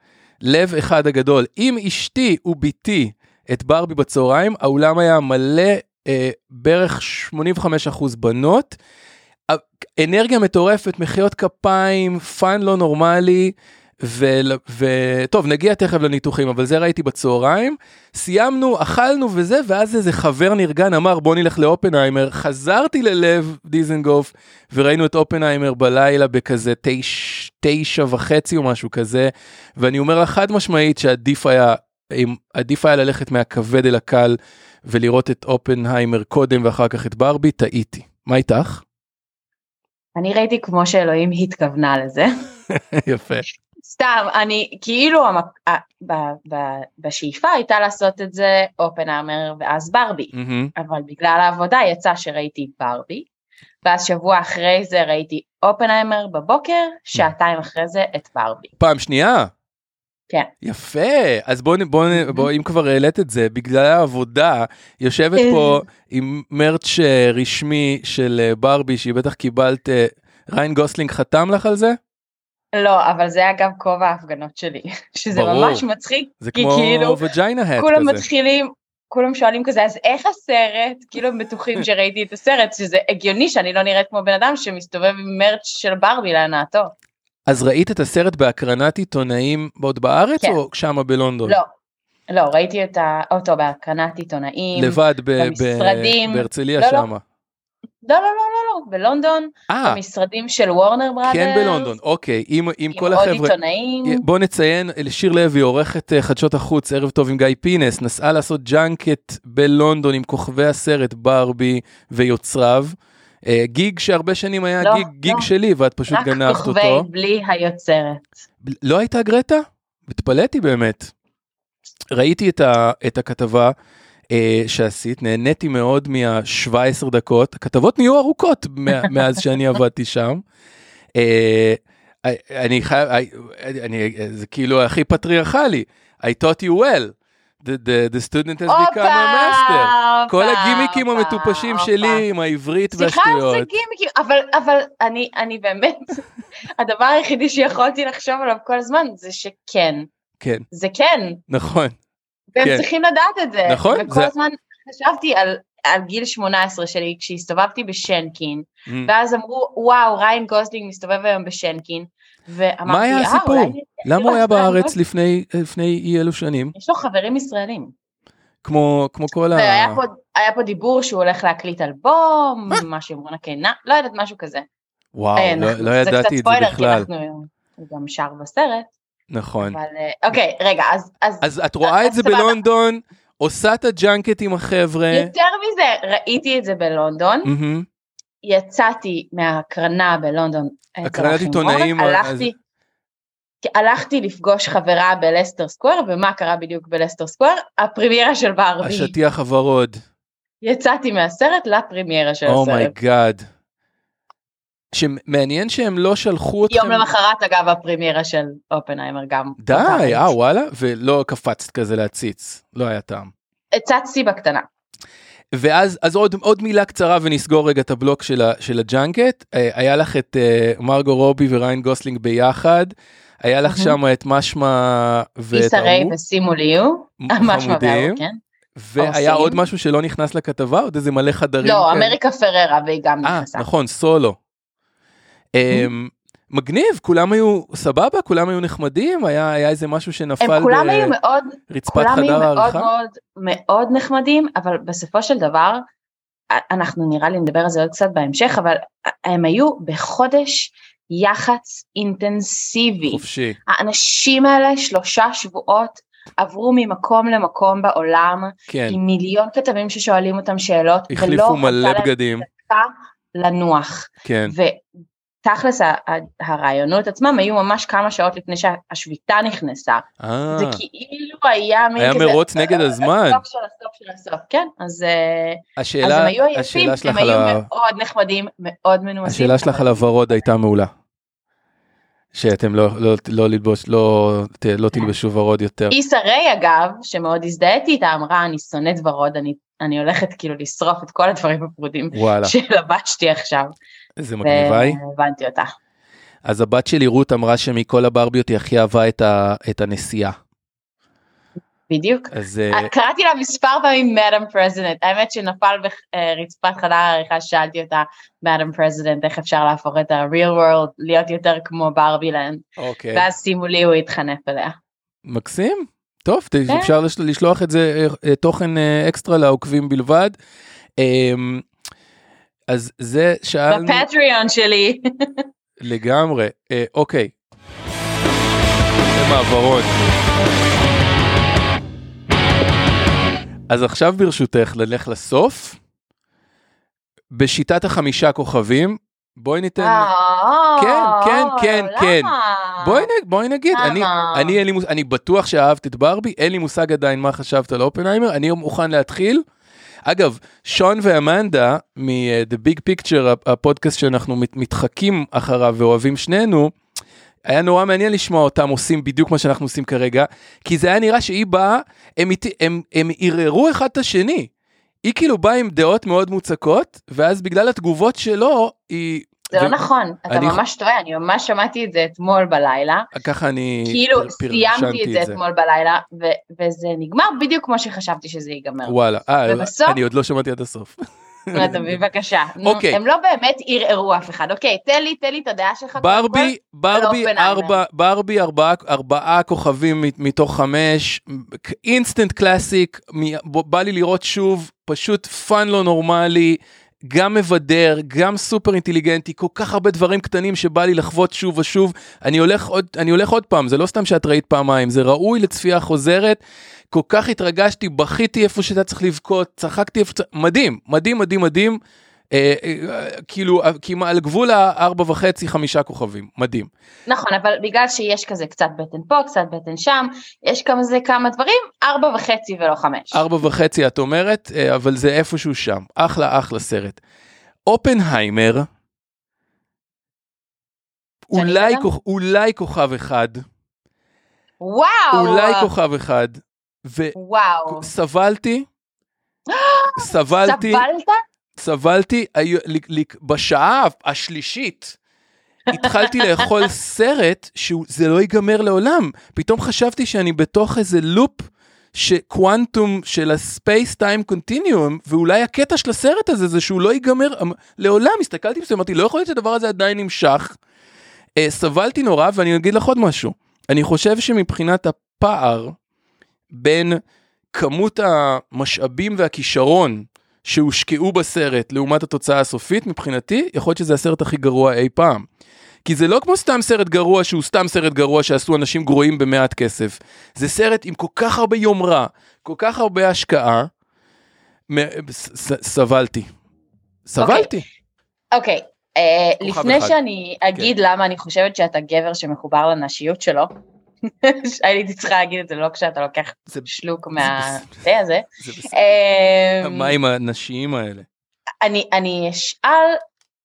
לב אחד הגדול, עם אשתי ובתי את ברבי בצהריים, האולם היה מלא אה, בערך 85% בנות. אה, אנרגיה מטורפת, מחיאות כפיים, פאן לא נורמלי, וטוב, ו... טוב, נגיע תכף לניתוחים, אבל זה ראיתי בצהריים. סיימנו, אכלנו וזה, ואז איזה חבר נרגן אמר בוא נלך לאופנהיימר, חזרתי ללב דיזנגוף וראינו את אופנהיימר בלילה בכזה תש... תשע וחצי או משהו כזה, ואני אומר לך חד משמעית שעדיף היה, אם- עדיף היה ללכת מהכבד אל הקל ולראות את אופנהיימר קודם ואחר כך את ברבי, טעיתי. מה איתך? אני ראיתי כמו שאלוהים התכוונה לזה. יפה. סתם, אני כאילו המק... ה- ב... ב... בשאיפה הייתה לעשות את זה אופנהיימר ואז ברבי, מהמם. אבל בגלל העבודה יצא שראיתי ברבי, ואז שבוע אחרי זה ראיתי אופנהיימר בבוקר, שעתיים אחרי זה את ברבי. פעם שנייה. כן. יפה, אז בוא, נ- בוא, נ- בוא, אם כבר העלית את זה, בגלל העבודה, יושבת אה. פה עם מרץ' אה, רשמי של אה, ברבי, שהיא בטח קיבלת, אה, ריין גוסלינג חתם לך על זה? לא, אבל זה אגב כובע ההפגנות שלי, שזה ברור. ממש מצחיק, זה כי כמו כאילו, וג'יינה האט כולם כזה. מתחילים, כולם שואלים כזה, אז איך הסרט? כאילו הם בטוחים שראיתי את הסרט, שזה הגיוני שאני לא נראית כמו בן אדם שמסתובב עם מרץ' של ברבי להנאתו. אז ראית את הסרט בהקרנת עיתונאים עוד בארץ כן. או שמה בלונדון? לא, לא, ראיתי את ה- אותו בהקרנת עיתונאים. לבד ב- ב- במשרדים. בהרצליה לא, לא. שמה. לא, לא, לא, לא, שלו בלונדון, אה, במשרדים של וורנר בראדרס. כן בלונדון, אוקיי, עם, עם אה, עם כל עוד החבר'ה. עיתונאים. בוא נציין, שיר לוי, עורכת אה, חדשות החוץ, ערב טוב עם גיא פינס, נסעה לעשות ג'אנקט בלונדון עם כוכבי הסרט ברבי ויוצריו. אה, גיג שהרבה שנים היה לא, גיג, גיג לא. שלי ואת פשוט רק גנבת כוכבי אותו. בלי היוצרת. לא הייתה גרטה? התפלאתי באמת. ראיתי את, ה, את הכתבה אה, שעשית, נהניתי מאוד מה-17 דקות, הכתבות נהיו ארוכות מה, מאז שאני עבדתי שם. אה, אני חייב, I- אני, זה כאילו הכי פטריארכלי, I taught you well, the, the, the student has become a master. כל הגימיקים המטופשים שלי עם העברית סליחה זה והשטויות. גימיקים, אבל, אבל אני, אני באמת, הדבר היחידי שיכולתי לחשוב עליו כל הזמן זה שכן, כן, זה כן, נכון. והם כן. צריכים לדעת את זה. נכון, וכל זה- הזמן חשבתי על, על גיל 18 שלי כשהסתובבתי בשנקין, ואז אמרו, וואו, ריין גוזלינג מסתובב היום בשנקין, ואמרתי, מה היה "אה, הסיפור? אולי למה הוא היה לא, בארץ לא. לפני, אה, לפני אי אלו שנים? יש לו חברים ישראלים. כמו, כמו כל ה... והיה פה, היה פה דיבור שהוא הולך להקליט אלבום, משהו עם רונה קינן, לא יודעת, משהו כזה. וואו, אה, לא, אנחנו- לא זה קצת ידעתי את זה ספוילר, כי בכלל. אנחנו- הוא גם שר בסרט, נכון. אבל אה, אוקיי, רגע, אז- אז אז את רואה את זה אה, סבבה. בלונדון, עושה את הג'אנקט עם החבר'ה. יותר מזה, ראיתי את זה בלונדון, מהמם. יצאתי מההקרנה בלונדון. אצל הקרנת אחים עיתונאים, רון, אז- הלכתי, הלכתי לפגוש חברה בלסטר סקוואר, ומה קרה בדיוק בלסטר סקוואר? הפרימיירה של ברבי. השטיח הוורוד. Oh יצאתי מהסרט לפרימיירה של הסרט. אומייגאד. שמעניין שהם לא שלחו אתכם. יום למחרת, אגב, הפרימיירה של אופנהיימר גם. די, אותה. אה וואלה, ולא קפצת כזה להציץ, לא היה טעם. הצצתי בקטנה. ואז אז עוד, עוד מילה קצרה ונסגור רגע את הבלוק של, ה, של הג'אנקט. אה, היה לך את אה, מרגו רובי וריין גוסלינג ביחד, היה לך מהמם. שם את משמע ואת פיסה ריי ההוא, ושימו ליהו. משהו חמודים, מהבהרות, אה, כן? והיה עושים. עוד משהו שלא נכנס לכתבה, עוד איזה מלא חדרים. לא, כאלה. אמריקה פררה, והיא גם כן. אה, נכנסה. נכון, סולו. אמ, מגניב, כולם היו סבבה, כולם היו נחמדים, היה היה איזה משהו הם שנפל כולם היו מאוד ברצפת כולם היו חדר מאוד הערכה. מאוד מאוד נחמדים, אבל בסופו של דבר, א- אנחנו נראה לי נדבר על זה עוד קצת בהמשך, אבל א- הם היו בחודש יח"צ אינטנסיבי. חופשי. האנשים האלה שלושה שבועות עברו ממקום למקום בעולם, כן, עם מיליון כתבים ששואלים אותם שאלות, החליפו מלא הייתה להם בגדים, דקה לנוח. כן. ותכלס ה- ה- הרעיונות עצמם היו ממש כמה שעות לפני שהשביתה נכנסה. אה, זה כאילו היה מין היה כזה... אה, מרוץ נגד הזמן. הסוף של הסוף של הסוף, כן. אז, אה, אז השאלה, הם היו עייפים, השאלה שלך הם על ה... היו מאוד נחמדים, מאוד מנומסים. השאלה שלך אבל- על הוורוד הייתה מעולה. שאתם לא, לא, לא ללבוש, לא, ת- לא תלבשו ורוד יותר. איסה ריי אגב, שמאוד הזדהיתי איתה, אמרה אני שונאת ורוד, אני, אני הולכת כאילו לשרוף את כל הדברים הפרודים וואלה, שלבשתי עכשיו. איזה מגניבה אה. היא. והבנתי אותה. אז הבת שלי רות אמרה שמכל הברביות היא הכי אהבה את, ה, את הנסיעה. בדיוק. אז אה, קראתי לה מספר פעמים מאדם פרזידנט, האמת שנפל ברצפת חדר העריכה, שאלתי אותה, מאדם פרזידנט, איך אפשר להפוך את ה-real world להיות יותר כמו ברבילנד, אוקיי, ואז שימו לי, הוא התחנף אליה. מקסים. טוב, ת- כן. אפשר לש- לשלוח את זה אה, אה, תוכן אה, אקסטרה לעוקבים בלבד. אמ, אז זה שאלנו בפטריון שלי. לגמרי. אה, אוקיי. זה מעברון. אז עכשיו ברשותך נלך לסוף. בשיטת החמישה כוכבים, בואי אה. ניתן... כן, כן, כן, כן. למה? בואי, נ, בואי נגיד, אני, למה? אני, אין לי, מוס- אני בטוח שאהבת את ברבי, אין לי מושג עדיין מה חשבת על אופנהיימר, אני מוכן להתחיל. אגב, שון ואמנדה מ-The Big Picture, הפ- הפודקאסט שאנחנו מת- מתחקים אחריו ואוהבים שנינו, היה נורא מעניין לשמוע אותם עושים בדיוק מה שאנחנו עושים כרגע, כי זה היה נראה שהיא באה, הם, איתי- הם, הם ערערו אחד את השני. היא כאילו באה עם דעות מאוד מוצקות, ואז בגלל התגובות שלו, היא... זה ו- לא נכון, אתה אני- ממש טועה, אני ממש שמעתי את זה אתמול בלילה. ככה אני... כאילו פר- פר- סיימתי פרשנתי את זה אתמול בלילה, ו- וזה נגמר בדיוק כמו שחשבתי שזה ייגמר. וואלה, אה, ובסוף- אני עוד לא שמעתי עד הסוף. אתה מבין? בבקשה. נו, אוקיי. הם לא באמת ערערו אף אחד. אוקיי, תן לי, תן לי את הדעה שלך. קודם ברבי, ברבי, אופנהיימר. ארבע, ברבי, ארבעה, ארבעה כוכבים מת- מתוך חמש, אינסטנט קלאסיק, מ- בוא- בא לי לראות שוב, פשוט פאן לא נורמלי, גם מבדר, גם סופר אינטליגנטי, כל כך הרבה דברים קטנים שבא לי לחוות שוב ושוב. אני הולך עוד, אני הולך עוד פעם, זה לא סתם שאת ראית פעמיים, זה ראוי לצפייה חוזרת. כל כך התרגשתי, בכיתי איפה שאתה צריך לבכות, צחקתי איפה שצריך, מדהים, מדהים, מדהים, מדהים. אה, אה, אה, כאילו, אה, כמעט על גבול הארבע וחצי, חמישה כוכבים, מדהים. נכון, אבל בגלל שיש כזה קצת בטן פה, קצת בטן שם, יש כמה זה כמה דברים, ארבע וחצי ולא חמש. ארבע וחצי את אומרת, אה, אבל זה איפשהו שם. אחלה אחלה סרט. אופנהיימר, שאני אולי, אדם? כוכ, אולי כוכב אחד, וואו! אולי כוכב אחד, וואו. וסבלתי, סבלתי, סבלת? סבלתי, היו- ל- ל- בשעה השלישית התחלתי לאכול סרט שזה לא ייגמר לעולם. פתאום חשבתי שאני בתוך איזה לופ שקוואנטום של הספייס טיים קונטיניום, ואולי הקטע של הסרט הזה זה שהוא לא ייגמר אמ- לעולם. הסתכלתי בזה, אמרתי, לא יכול להיות שהדבר הזה עדיין נמשך. אה, סבלתי נורא, ואני אגיד לך עוד משהו. אני חושב שמבחינת הפער בין כמות המשאבים והכישרון שהושקעו בסרט לעומת התוצאה הסופית, מבחינתי, יכול להיות שזה הסרט הכי גרוע אי פעם. כי זה לא כמו סתם סרט גרוע שהוא סתם סרט גרוע שעשו אנשים גרועים במעט כסף. זה סרט עם כל כך הרבה יומרה, כל כך הרבה השקעה. מ- ס- ס- סבלתי. סבלתי. אוקיי, אה, כוכב לפני אחד. כן. שאני אגיד למה אני חושבת שאתה גבר שמחובר לנשיות שלו, הייתי צריכה להגיד את זה לא כשאתה לוקח זה- שלוק זה- מהתה הזה. זה בסדר. אה, המים הנשיים האלה. אני, אני אשאל,